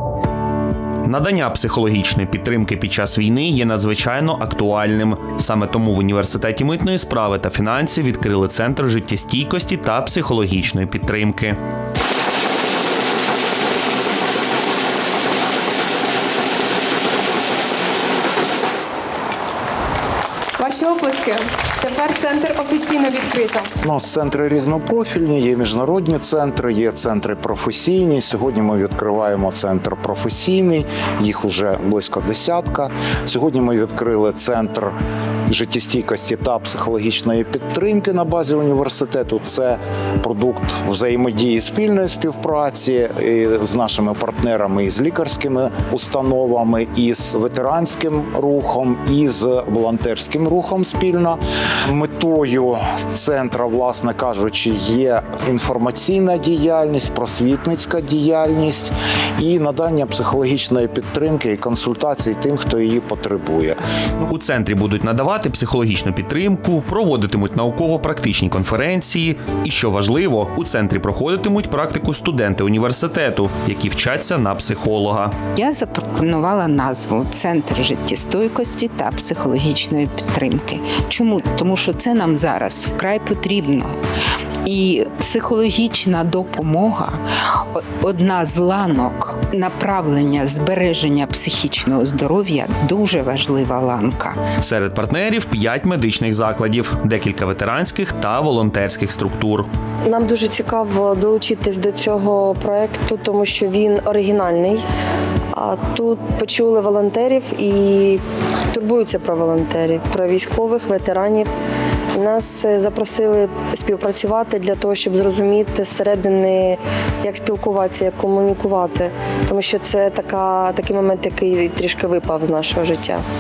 Надання психологічної підтримки під час війни є надзвичайно актуальним. Саме тому в університеті митної справи та фінансів відкрили центр життєстійкості та психологічної підтримки. Оплески. Тепер центр офіційно відкрито. У нас центри різнопрофільні, є міжнародні центри, є центри професійні. Сьогодні ми відкриваємо центр професійний, їх уже близько десятка. Сьогодні ми відкрили центр життєстійкості та психологічної підтримки на базі університету. Це продукт взаємодії спільної співпраці з нашими партнерами і з лікарськими установами, і з ветеранським рухом, і з волонтерським рухом спільно. Метою центра, власне кажучи, є інформаційна діяльність, просвітницька діяльність і надання психологічної підтримки і консультацій тим, хто її потребує. У центрі будуть надавати психологічну підтримку, проводитимуть науково-практичні конференції. І що важливо, у центрі проходитимуть практику студенти університету, які вчаться на психолога. Я запропонувала назву Центр життєстойкості та психологічної підтримки. Чому? Тому що це нам зараз вкрай потрібно. І психологічна допомога одна з ланок направлення збереження психічного здоров'я дуже важлива ланка. Серед партнерів п'ять медичних закладів, декілька ветеранських та волонтерських структур. Нам дуже цікаво долучитись до цього проекту, тому що він оригінальний. А тут почули волонтерів і турбуються про волонтерів, про військових, ветеранів. Нас е, запросили співпрацювати для того, щоб зрозуміти зсередини, як спілкуватися, як комунікувати, тому що це така, такий момент, який трішки випав з нашого життя.